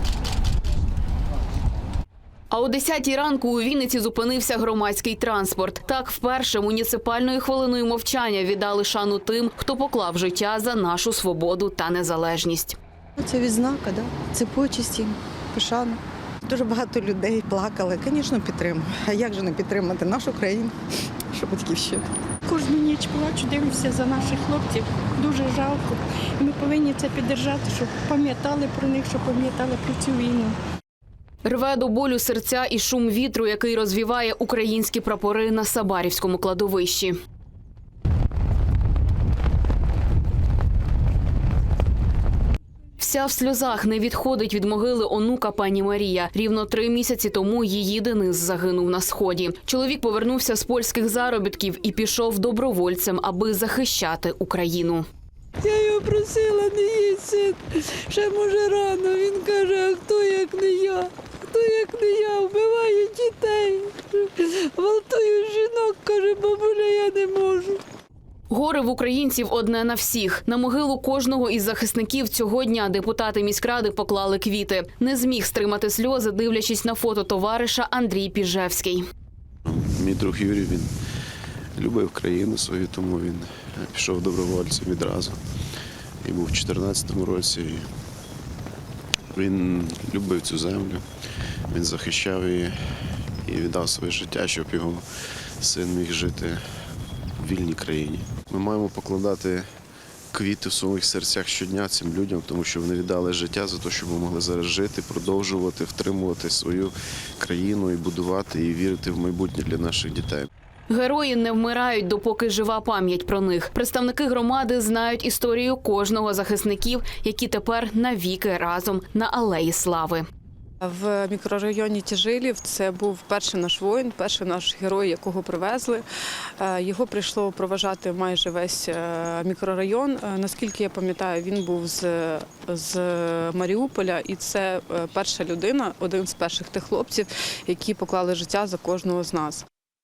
А о 10 ранку у Вінниці зупинився громадський транспорт. Так, вперше муніципальною хвилиною мовчання віддали шану тим, хто поклав життя за нашу свободу та незалежність. Це відзнака, да? це почесті, пошана. Дуже багато людей плакали. Звісно, підтримую. А як же не підтримати нашу країну, нашу батьківщину? Кожну ніч плачу, дивлюся за наших хлопців. Дуже жалко. Ми повинні це підтримати, щоб пам'ятали про них, щоб пам'ятали про цю війну. Рве до болю серця і шум вітру, який розвіває українські прапори на Сабарівському кладовищі. Вся в сльозах не відходить від могили онука пані Марія. Рівно три місяці тому її Денис загинув на сході. Чоловік повернувся з польських заробітків і пішов добровольцем, аби захищати Україну. Я його просила, не син, ще може рано. Він каже, а хто як не я? Як не я? Вбиваю дітей, гвалтую жінок, каже, бабуля, я не можу. Горе в українців одне на всіх. На могилу кожного із захисників цього дня депутати міськради поклали квіти. Не зміг стримати сльози, дивлячись на фото товариша Андрій Піжевський. Мій друг Юрій він любив країну свою, тому він пішов добровольцем відразу. І був у 2014 році. І Він любив цю землю, він захищав її і віддав своє життя, щоб його син міг жити в вільній країні. Ми маємо покладати квіти в своїх серцях щодня цим людям, тому що вони віддали життя за те, щоб ми могли зараз жити, продовжувати, втримувати свою країну і будувати і вірити в майбутнє для наших дітей. Герої не вмирають, допоки жива пам'ять про них. Представники громади знають історію кожного захисників, які тепер навіки разом на алеї слави. В мікрорайоні Тяжилів це був перший наш воїн, перший наш герой, якого привезли. Е, Його прийшло проважати майже весь е, мікрорайон. Е, Наскільки я пам'ятаю, він був з, з Маріуполя, і це перша людина, один з перших тих хлопців, які поклали життя за кожного з нас.